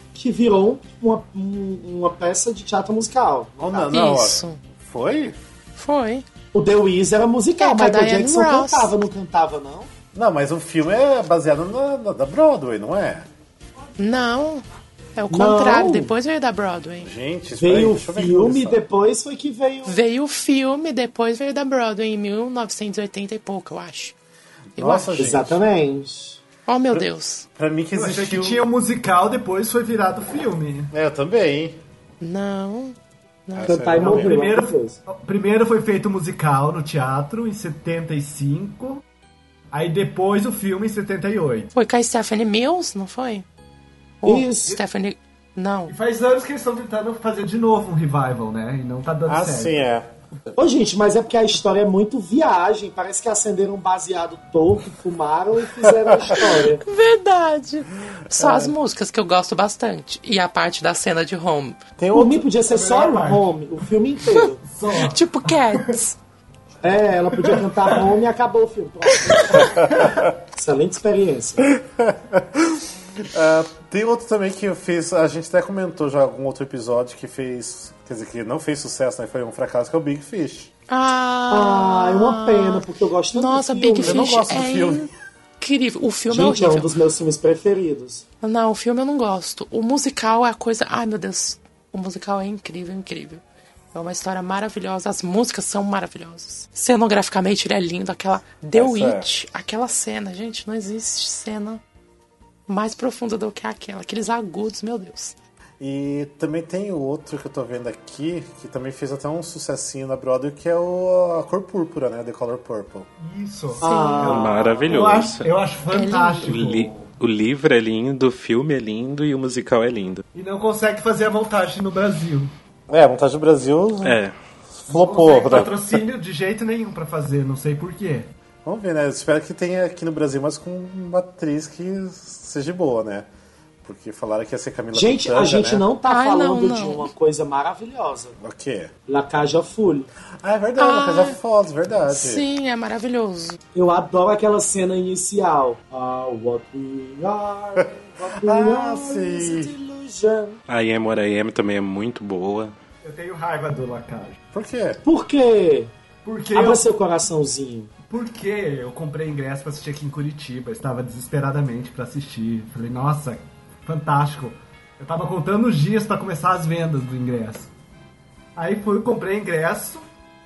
que virou uma, um- uma peça de teatro musical. Ou não, não, ó. Isso. Foi? Foi. O The Wiz era musical, É, com a Michael Diana Jackson Ross. cantava, não cantava, não? Não, mas o filme é baseado na, na- da Broadway, não é? Não. É o Não. contrário, depois veio da Broadway. Gente, espera aí, Veio o deixa eu ver filme, aqui, depois foi que veio... Veio o filme, depois veio da Broadway, em 1980 e pouco, eu acho. Eu Nossa, acho. gente. Exatamente. Oh, meu Deus. Pra mim que Eu achei que existiu. tinha o musical, depois foi virado filme. É, eu também. Não. Ah, Cantar e Não, morrer. Primeiro, meu Deus. primeiro foi feito o musical no teatro, em 75. Aí depois o filme, em 78. Foi com a Stephanie Mills, não foi? Ou Isso. Stephanie... Não. E faz anos que eles estão tentando fazer de novo um revival, né? E não tá dando Ah, certo. sim, é. Ô, gente, mas é porque a história é muito viagem. Parece que acenderam um baseado torto, fumaram e fizeram a história. Verdade. Só as músicas que eu gosto bastante. E a parte da cena de home. Tem Por outro. mim podia ser só melhor parte. Home, o filme inteiro. Só. Tipo Cats. É, ela podia cantar Home e acabou o filme. Pronto. Excelente experiência. Ah, tem outro também que eu fiz, a gente até comentou já em algum outro episódio que fez, quer dizer, que não fez sucesso, né? Foi um fracasso, que é o Big Fish. Ah, Ah, é uma pena, porque eu gosto tanto Nossa, do Big filme. Fish Eu não gosto do é filme. incrível. O filme Gente, é é um horrível. dos meus filmes preferidos. Não, o filme eu não gosto. O musical é a coisa... Ai, meu Deus. O musical é incrível, incrível. É uma história maravilhosa. As músicas são maravilhosas. Cenograficamente, ele é lindo. Aquela The Essa é. Witch. Aquela cena, gente. Não existe cena mais profunda do que aquela. Aqueles agudos, meu Deus. E também tem outro que eu tô vendo aqui, que também fez até um sucessinho na Broadway, que é o a cor púrpura, né? The Color Purple. Isso. Ah, Ah, eu, Maravilhoso. acho, eu acho O, fantástico. li- o livro é lindo, o filme é lindo e o musical é lindo. E não consegue fazer a montagem no Brasil. É, a montagem do Brasil É. flopou, Não consegue né? patrocínio de jeito nenhum pra fazer, não sei porquê. Vamos ver, né? Eu espero que tenha aqui no Brasil, mas com uma atriz que seja boa, né? Porque falaram que ia ser Camila Gente, a Pitanga, gente né? não tá Ai, falando não, de não. uma coisa maravilhosa. O quê? La Caja Full. Ah, é verdade, Ah. ah, Casa Foz, verdade. Sim, é maravilhoso. Eu adoro aquela cena inicial. Ah, what we are, what we Ah, are is sim. an illusion. A I Am What I Am também é muito boa. Eu tenho raiva do Lacage. Por quê? Por quê? Porque eu, Abra seu coraçãozinho. porque eu comprei ingresso pra assistir aqui em Curitiba. Estava desesperadamente pra assistir. Falei, nossa, fantástico. Eu tava contando os dias pra começar as vendas do ingresso. Aí fui, comprei ingresso.